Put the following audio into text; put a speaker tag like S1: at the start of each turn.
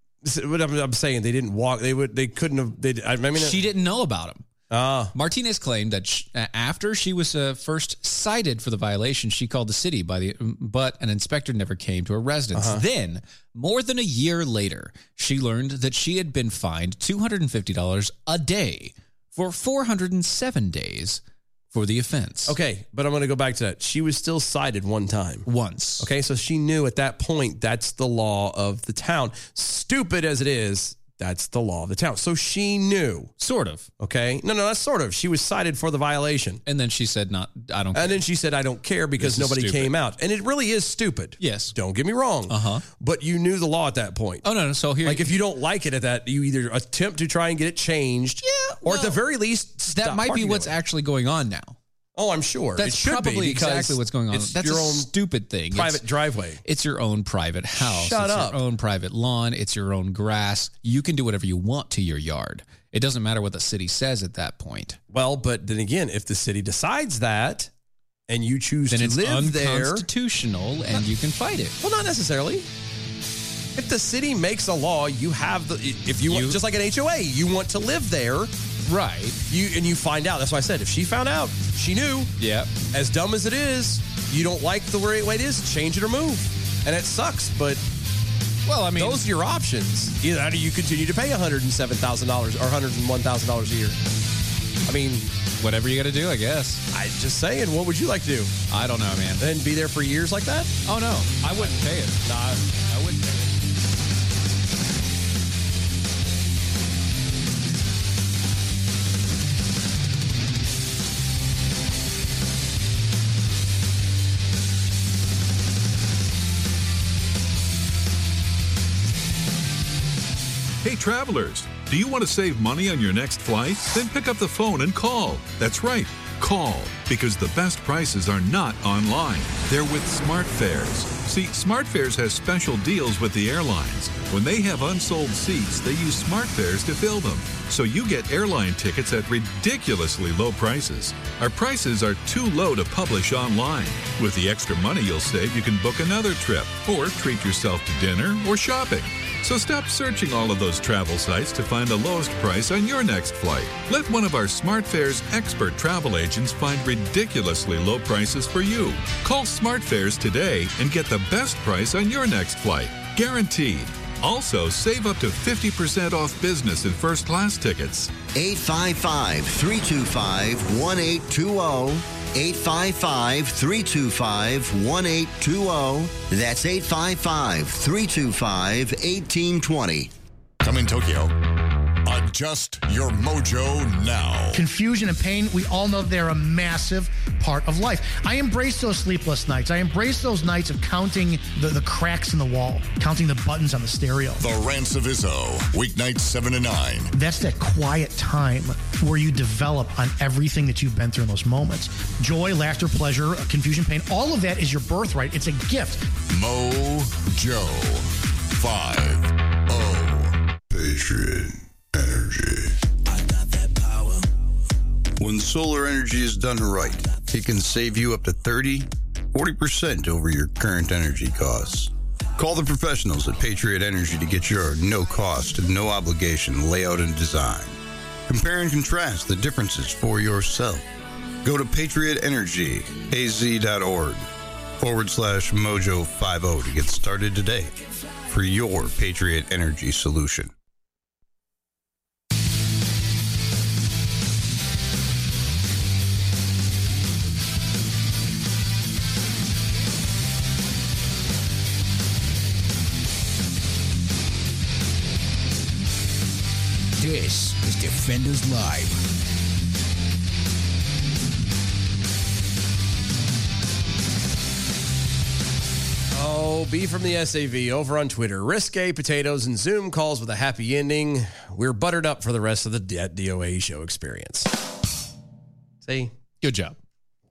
S1: This is what I'm, I'm saying. They didn't walk. They would, they couldn't have, they, I mean, uh,
S2: she didn't know about him.
S1: Ah,
S2: Martinez claimed that sh uh, after she was uh, first cited for the violation, she called the city by the um, but an inspector never came to her residence.
S1: Uh-huh.
S2: Then, more than a year later, she learned that she had been fined $250 a day for 407 days for the offense.
S1: okay. But I'm going to go back to that. She was still cited one time.
S2: Once.
S1: Okay, so she knew at that point that's the law of the town. Stupid as it is, that's the law of the town. So she knew.
S2: Sort of.
S1: Okay, no, no, that's sort of. She was cited for the violation,
S2: And then she said not I don't
S1: and then she said, "I don't care because
S2: This is
S1: nobody
S2: stupid.
S1: came out." And it really is stupid.
S2: Yes.
S1: Don't get me wrong. Uh
S2: Uh-huh.
S1: But you knew the law at that point.
S2: Oh no, no. So here
S1: Like if you don't like it at that, you either attempt to try and get it changed,
S2: Yeah,
S1: or at the
S2: well,
S1: very least,
S2: that
S1: stop
S2: might be
S1: parking
S2: what's
S1: there.
S2: actually going on now.
S1: Oh, I'm sure It
S2: That's
S1: should be
S2: probably
S1: because
S2: exactly what's going on.
S1: It's
S2: That's
S1: your
S2: a
S1: own
S2: stupid thing. It's-
S1: private driveway.
S2: It's, your own private house.
S1: Shut
S2: it's
S1: up.
S2: your own private lawn. It's your own grass. You can do whatever you want to your yard. It doesn't matter what the city says at that point.
S1: Well, but then again, if the city decides that and you choose
S2: Then
S1: to
S2: it's
S1: live there,
S2: unconstitutional, and you can fight it.
S1: well, not necessarily. If the city makes a law, you have the if you,
S2: You-
S1: just like an HOA, you want to live there,
S2: Right.
S1: you and you find out. That's why I said if she found out, she knew.
S2: Yeah.
S1: As dumb as it is, if you don't like the way way it is, change it or move. And it sucks, but
S2: Well, I mean,
S1: those are your options. Either do you continue to pay $107,000 or $101,000 a year? I mean,
S2: whatever you got to do, I guess.
S1: I just saying, what would you like to do?
S2: I don't know, man.
S1: And be there for years like that?
S2: Oh no, I wouldn't pay it.
S1: Nah, I wouldn't.
S3: Hey, travelers, do you want to save money on your next flight? Then pick up the phone and call. That's right, call, because the best prices are not online. They're with SmartFares. See, SmartFares has special deals with the airlines. When they have unsold seats, they use SmartFares to fill them. So you get airline tickets at ridiculously low prices. Our prices are too low to publish online. With the extra money you'll save, you can book another trip or treat yourself to dinner or shopping. So stop searching all of those travel sites to find the lowest price on your next flight. Let one of our SmartFares expert travel agents find ridiculously low prices for you. Call SmartFares today and get the best price on your next flight, guaranteed. Also, save up to 50% off business and first class tickets.
S4: 855 325
S5: oh.
S4: 1820. 855 325
S5: oh.
S4: 1820. That's 855 325 1820.
S6: Come in Tokyo. Adjust your mojo now.
S7: Confusion and pain, we all know they're a massive part of life. I embrace those sleepless nights. I embrace those nights of counting the, the cracks in the wall, counting the buttons on the stereo.
S6: The Rancevizo, weeknights 7 to 9.
S7: That's that quiet time where you develop on everything that you've been through in those moments. Joy, laughter, pleasure, confusion, pain, all of that is your birthright. It's a gift.
S6: Mojo 5 0. Patriot Energy.
S8: When solar energy is done right, it can save you up to 30, 40% over your current energy costs. Call the professionals at Patriot Energy to get your no cost, no obligation layout and design. Compare and contrast the differences for yourself. Go to patriotenergyaz.org forward slash mojo 50 to get started today for your Patriot Energy solution.
S9: This is Defenders Live.
S1: Oh, B from the SAV over on Twitter. Risque potatoes and Zoom calls with a happy ending. We're buttered up for the rest of the D- DOA show experience. See,
S2: Good job.